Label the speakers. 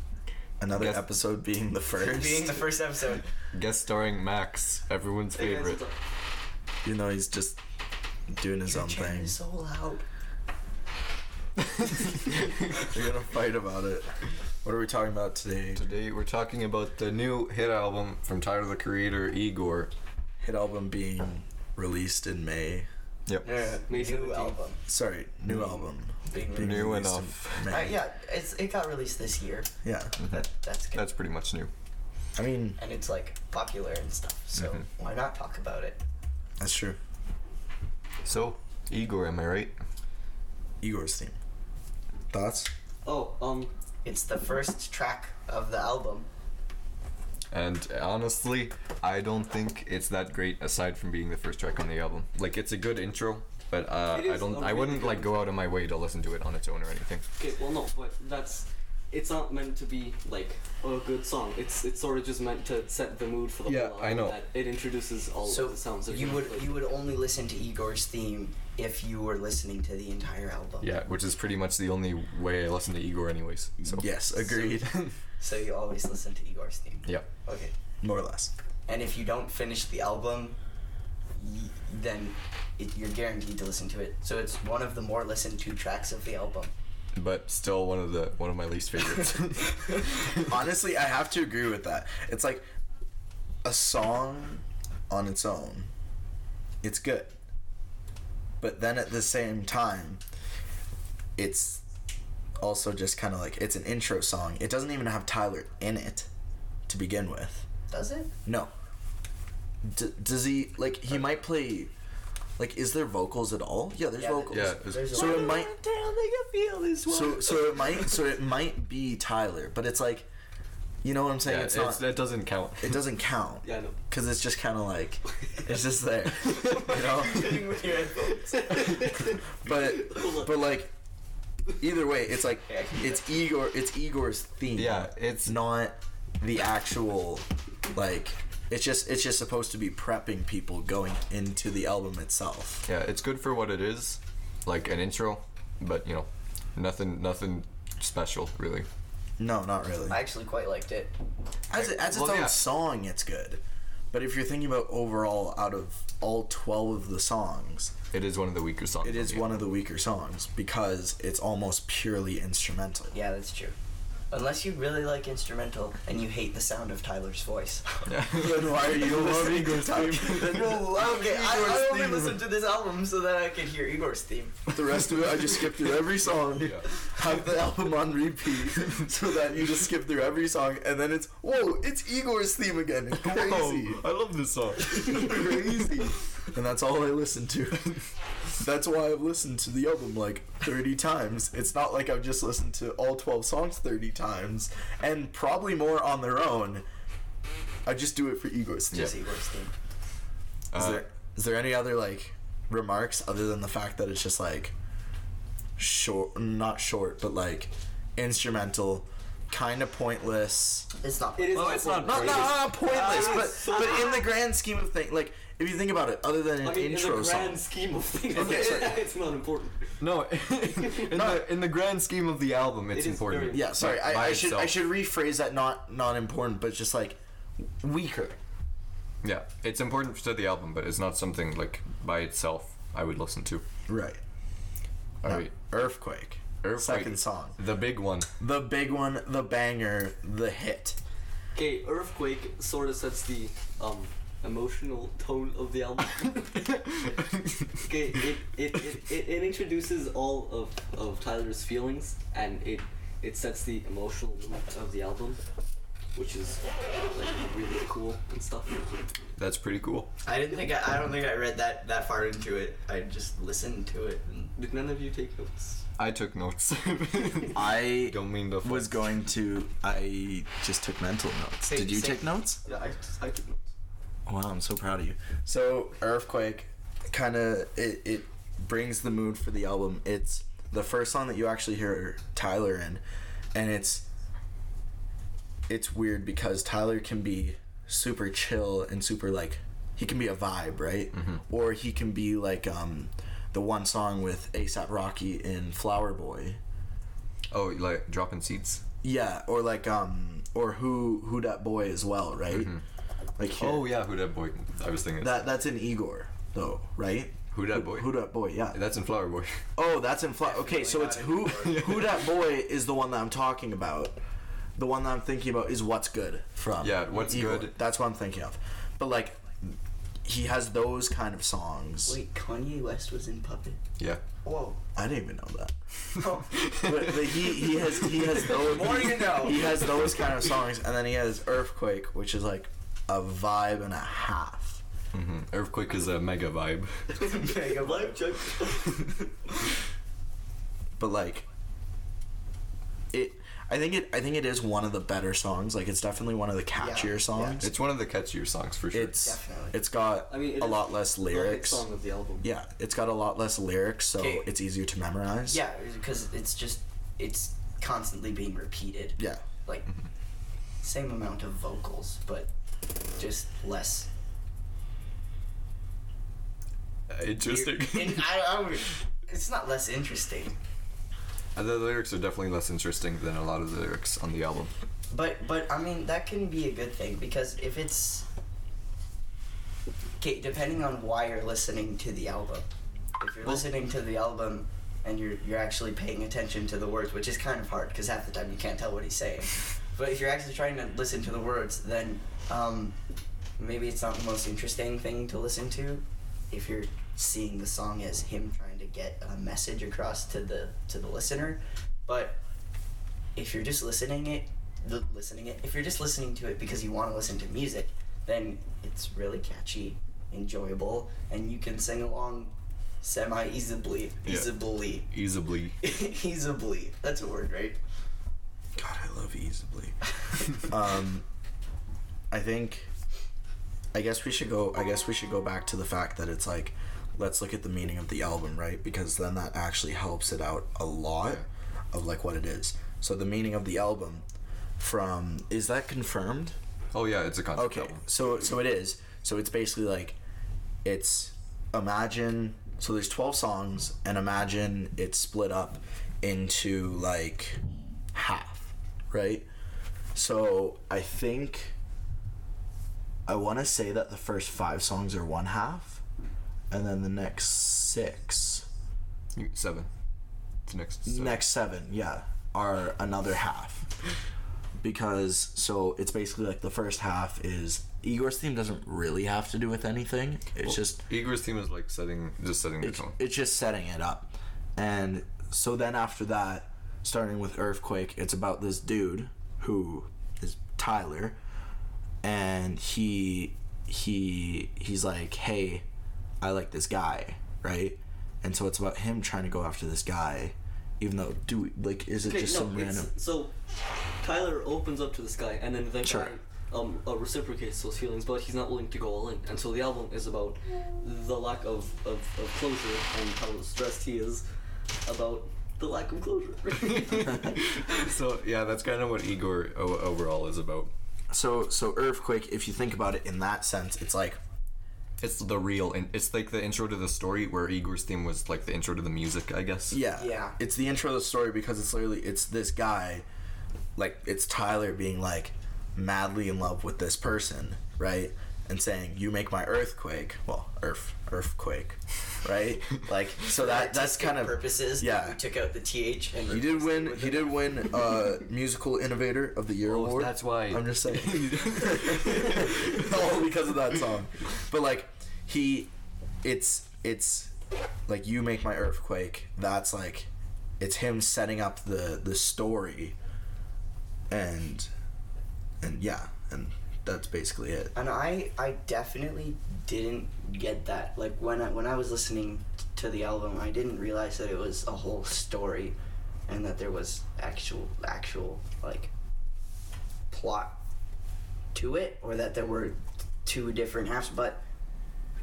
Speaker 1: Another
Speaker 2: Guess-
Speaker 1: episode being the first.
Speaker 3: Being the first episode.
Speaker 2: Guest starring Max, everyone's
Speaker 3: Hey, guys,
Speaker 2: favorite.
Speaker 3: what's up?
Speaker 1: you know, he's just doing his own
Speaker 3: Chat
Speaker 1: thing.
Speaker 3: is so loud.
Speaker 1: We're gonna fight about it. What are we talking about today?
Speaker 2: Today we're talking about the new hit album from Tyler the Creator, Igor.
Speaker 1: Hit album being released in May.
Speaker 2: Yep.
Speaker 3: Yeah, new album.
Speaker 1: Sorry, new album.
Speaker 3: Big
Speaker 1: Being
Speaker 3: new.
Speaker 2: New
Speaker 1: released in
Speaker 2: enough.
Speaker 1: May.
Speaker 3: Uh, yeah, it's it got released this year.
Speaker 1: Yeah.
Speaker 3: That, that's good.
Speaker 2: That's pretty much new.
Speaker 1: I mean,
Speaker 3: and it's like popular and stuff. So
Speaker 2: Mhm.
Speaker 3: why not talk about it?
Speaker 1: that's true.
Speaker 2: So, Igor, am I right?
Speaker 1: Igor's theme. Thoughts?
Speaker 4: Oh, um,
Speaker 3: It's the first track of the album.
Speaker 2: And honestly, I don't think it's that great aside from being the first track on the album. Like it's a good intro, but uh,
Speaker 4: It is
Speaker 2: I don't I
Speaker 4: a really
Speaker 2: wouldn't
Speaker 4: good
Speaker 2: like go out of my way to listen to it on its own or anything.
Speaker 4: okay, well, no, but that's. It's not meant to be like a good song. It's it's sort of just meant to set the mood for the
Speaker 2: Yeah,
Speaker 4: whole
Speaker 2: I
Speaker 4: album,
Speaker 2: know.
Speaker 4: That it introduces all
Speaker 3: so
Speaker 4: of the sounds. Oh, that
Speaker 3: you
Speaker 4: are
Speaker 3: would
Speaker 4: gonna play.
Speaker 3: you would only listen to Igor's theme if you were listening to the entire album.
Speaker 2: Yeah, which is pretty much the only way I listen to Igor anyways. So
Speaker 1: Yes, agreed.
Speaker 3: So you always listen to Igor's theme.
Speaker 2: Yeah.
Speaker 3: Okay.
Speaker 1: More or less.
Speaker 3: And if you don't finish the album, y- then it, you're guaranteed to listen to it. So it's one of the more listened to tracks of the album.
Speaker 2: But still one of the one of my least favorites.
Speaker 1: Honestly, I have to agree with that. It's like a song on its own. It's good. But then at the same time, it's also just kind of like it's an intro song. It doesn't even have Tyler in it to begin with.
Speaker 3: Does it?
Speaker 1: No. D- does he like he might play like is there vocals at all? Yeah, there's
Speaker 3: Yeah,
Speaker 1: vocals.
Speaker 2: yeah. it's-
Speaker 3: There's a-
Speaker 1: So it might
Speaker 4: down, they can feel this
Speaker 1: so so it might so it might be Tyler, but it's like you know what I'm saying?
Speaker 2: yeah,
Speaker 1: it's,
Speaker 2: it's-
Speaker 1: not
Speaker 2: that doesn't count.
Speaker 1: it doesn't count
Speaker 4: yeah, I know.
Speaker 1: cuz it's just kind of like it's just there. you know?
Speaker 3: Sitting with your headphones.
Speaker 1: But but like either way, it's like it's Igor it's Igor's theme.
Speaker 2: Yeah, it's
Speaker 1: It's not the actual like it's just it's just supposed to be prepping people going into the album itself.
Speaker 2: yeah, it's good for what it is, like an intro, but you know, nothing nothing special really.
Speaker 1: No, not really.
Speaker 3: I actually quite liked it.
Speaker 1: As, as its
Speaker 2: Well,
Speaker 1: own
Speaker 2: yeah.
Speaker 1: song, it's good. But if you're thinking about overall, out of all 12 of the songs,
Speaker 2: It is one of the weaker songs.
Speaker 1: it is
Speaker 2: on the
Speaker 1: one of the weaker songs because it's almost purely instrumental.
Speaker 3: Yeah, that's true. Unless you really like instrumental and you hate the sound of Tyler's voice.
Speaker 1: then why are you loving Igor's
Speaker 3: okay, I, I only listened to this album so that I could hear Igor's theme.
Speaker 1: The rest of it, I just skip through every song.
Speaker 2: Yeah.
Speaker 1: Have the album on repeat so that you just skip through every song, and then it's whoa, it's Igor's theme again. Crazy,
Speaker 2: I love this song.
Speaker 1: crazy. And that's all I listen to. That's why I've listened to the album like 30 times. It's not like I've just listened to all 12 songs 30 times, and probably more on their own. I just do it for Igor's theme.
Speaker 3: Just Igor's theme.
Speaker 1: Is,
Speaker 2: Uh,
Speaker 1: there, is there any other like remarks other than the fact that it's just like short, not short, but like instrumental, kind of pointless?
Speaker 3: It's not.
Speaker 4: It is
Speaker 2: Well,
Speaker 4: not
Speaker 2: it's not
Speaker 4: pointless.
Speaker 1: Not, not, not pointless,
Speaker 4: Ah,
Speaker 1: but
Speaker 4: it's so-
Speaker 1: but in the grand scheme of things, like if you think about it, other than an
Speaker 4: I mean,
Speaker 1: intro
Speaker 4: in the
Speaker 1: song,
Speaker 4: grand scheme of things,
Speaker 1: Okay, sorry.
Speaker 4: it's not important.
Speaker 2: no, in, the, in the grand scheme of the album, it's
Speaker 4: It is
Speaker 2: important.
Speaker 4: very-
Speaker 1: yeah. Sorry,
Speaker 2: By
Speaker 1: I, I should I
Speaker 2: itself.
Speaker 1: should rephrase that. Not not important, but just like weaker.
Speaker 2: Yeah, it's important to the album, but it's not something like by itself I would listen to.
Speaker 1: Right.
Speaker 2: All
Speaker 1: Now,
Speaker 2: right,
Speaker 1: Uh, Earthquake.
Speaker 2: Earthquake.
Speaker 1: Second song.
Speaker 2: the big one.
Speaker 1: The big one, the banger, the hit.
Speaker 4: Okay, earthquake sort of sets the um emotional tone of the album. Okay, it, it, it, it, it introduces all of, of Tyler's feelings and it it sets the emotional mood of the album, which is like really cool and stuff.
Speaker 2: That's pretty cool.
Speaker 3: I didn't think. I, I don't think I read that that far into it. I just listened to it. And
Speaker 4: Did none of you take notes?
Speaker 2: I took notes.
Speaker 1: I
Speaker 2: Don't mean to.
Speaker 1: was going to. I just took mental notes.
Speaker 3: Say-
Speaker 1: Did you
Speaker 3: say-
Speaker 1: take notes?
Speaker 4: Yeah, I, just, I took notes.
Speaker 1: Wow, I'm so proud of you. So earthquake, kind of it, it brings the mood for the album. It's the first song that you actually hear Tyler in, and it's it's weird because Tyler can be super Mm-hmm. chill and super like he can be a vibe, right? Or he can be like um the one song with ASAP Rocky in Flower Boy.
Speaker 2: Oh, like dropping seeds.
Speaker 1: Yeah, or like um or who who that boy as well, right? Like here.
Speaker 2: Oh yeah, Who Dat Boy. I was thinking
Speaker 1: that that's in Igor though, right?
Speaker 2: Who Dat Boy.
Speaker 1: Who that boy? Yeah.
Speaker 2: That's in Flower Boy.
Speaker 1: Oh, that's in Flower. Okay, so
Speaker 3: not
Speaker 1: it's
Speaker 3: in
Speaker 1: who
Speaker 3: Igor.
Speaker 1: who that boy is the one that I'm talking about. The one that I'm thinking about is what's good from.
Speaker 2: Yeah, What's
Speaker 1: Igor.
Speaker 2: Good.
Speaker 1: That's what I'm thinking of. But like, he has those kind of songs.
Speaker 3: Wait, Kanye West was in Puppet.
Speaker 2: yeah.
Speaker 3: Whoa.
Speaker 1: I didn't even know that. but, but he, he has he has those
Speaker 3: More you know.
Speaker 1: he has those kind of songs, and then he has Earthquake, which is like a vibe and a half.
Speaker 2: hmm Earthquake is a mega vibe.
Speaker 3: Mega
Speaker 4: Life
Speaker 3: vibe.
Speaker 4: check.
Speaker 1: But like, it I think it I think it is one of the better songs. Like it's definitely one of the catchier
Speaker 3: yeah.
Speaker 1: songs.
Speaker 2: It's one of the catchier songs for sure.
Speaker 1: It's
Speaker 3: Definitely.
Speaker 1: it's got
Speaker 4: I mean, it
Speaker 1: a
Speaker 4: is
Speaker 1: lot less
Speaker 4: the perfect
Speaker 1: lyrics.
Speaker 4: Song of the album.
Speaker 1: Yeah, it's got a lot less lyrics, so
Speaker 3: Okay.
Speaker 1: it's easier to memorize.
Speaker 3: Yeah, because it's just it's constantly being repeated.
Speaker 1: Yeah.
Speaker 3: Like same amount of vocals, but just less.
Speaker 2: interesting.
Speaker 3: And I, I would- it's not less interesting,
Speaker 2: And the lyrics are definitely less interesting than a lot of the lyrics on the album.
Speaker 3: but but I mean that can be a good thing because if it's okay, depending on why you're listening to the album. If you're
Speaker 2: Well-
Speaker 3: listening to the album and you're you're actually paying attention to the words, which is kind of hard because half the time you can't tell what he's saying. But if you're actually trying to listen to the words, then um, maybe it's not the most interesting thing to listen to. If you're seeing the song as him trying to get a message across to the to the listener, but if you're just listening it, li- listening it, if you're just listening to it because you want to listen to music, then it's really catchy, enjoyable, and you can sing along semi easily,
Speaker 2: Yeah.
Speaker 3: easily,
Speaker 2: Easily.
Speaker 3: easily. That's a word, right?
Speaker 1: God, I love Easily. um, I think. I guess we should go. I guess we should go back to the fact that it's like, let's look at the meaning of the album, right? Because then that actually helps it out a lot of like what it is. So the meaning of the album, from is that confirmed?
Speaker 2: Oh yeah, it's a concept
Speaker 1: Okay,
Speaker 2: album.
Speaker 1: so so it is. So it's basically like, it's imagine. So there's twelve songs, and imagine it's split up into like half, right? So I think I want to say that the first five songs are one half, and then the next six,
Speaker 2: You- Seven. It's next. seven.
Speaker 1: next seven, yeah, are another half. Because so it's basically like the first half is Igor's theme doesn't really have to do with anything. It's
Speaker 2: Well,
Speaker 1: just
Speaker 2: Igor's theme is like setting, just setting the
Speaker 1: it's,
Speaker 2: tone.
Speaker 1: it's just setting it up. And so then after that, starting with Earthquake, it's about this dude who is Tyler and he he he's like, "Hey, I like this guy," right? And so it's about him trying to go after this guy even though do like is it
Speaker 4: Okay,
Speaker 1: just
Speaker 4: no,
Speaker 1: some
Speaker 4: it's-
Speaker 1: random
Speaker 4: So, Tyler opens up to this guy, and then that
Speaker 1: Sure.
Speaker 4: guy um, uh, reciprocates those feelings, but he's not willing to go all in. And so the album is about the lack of, of, of closure and how stressed he is about the lack of closure.
Speaker 2: so yeah, that's kind of what Igor o- overall is about.
Speaker 1: so so earthquake if you think about it in that sense it's like
Speaker 2: It's the real, and it's like the intro to the story where Igor's theme was like the intro to the music, I guess.
Speaker 1: yeah
Speaker 3: Yeah.
Speaker 1: it's the intro of the story because it's literally it's this guy like it's tyler being like madly in love with this person right and saying you make my earthquake well earth earthquake right like so that that's
Speaker 3: artistic
Speaker 1: kind of
Speaker 3: purposes.
Speaker 1: yeah.
Speaker 3: we took out the th and
Speaker 1: he did
Speaker 3: replaced it
Speaker 1: win
Speaker 3: with
Speaker 1: he
Speaker 3: a-
Speaker 1: did win uh musical innovator of the year
Speaker 2: Oh,
Speaker 1: award
Speaker 2: that's why.
Speaker 1: i'm just saying all because of that song. But like he it's it's like you make my earthquake. That's like it's him setting up the the story and and yeah, and that's basically it.
Speaker 3: And I I definitely didn't get that. Like when I when I was listening to the album, I didn't realize that it was a whole story, and that there was actual actual like plot to it, or that there were two different halves. But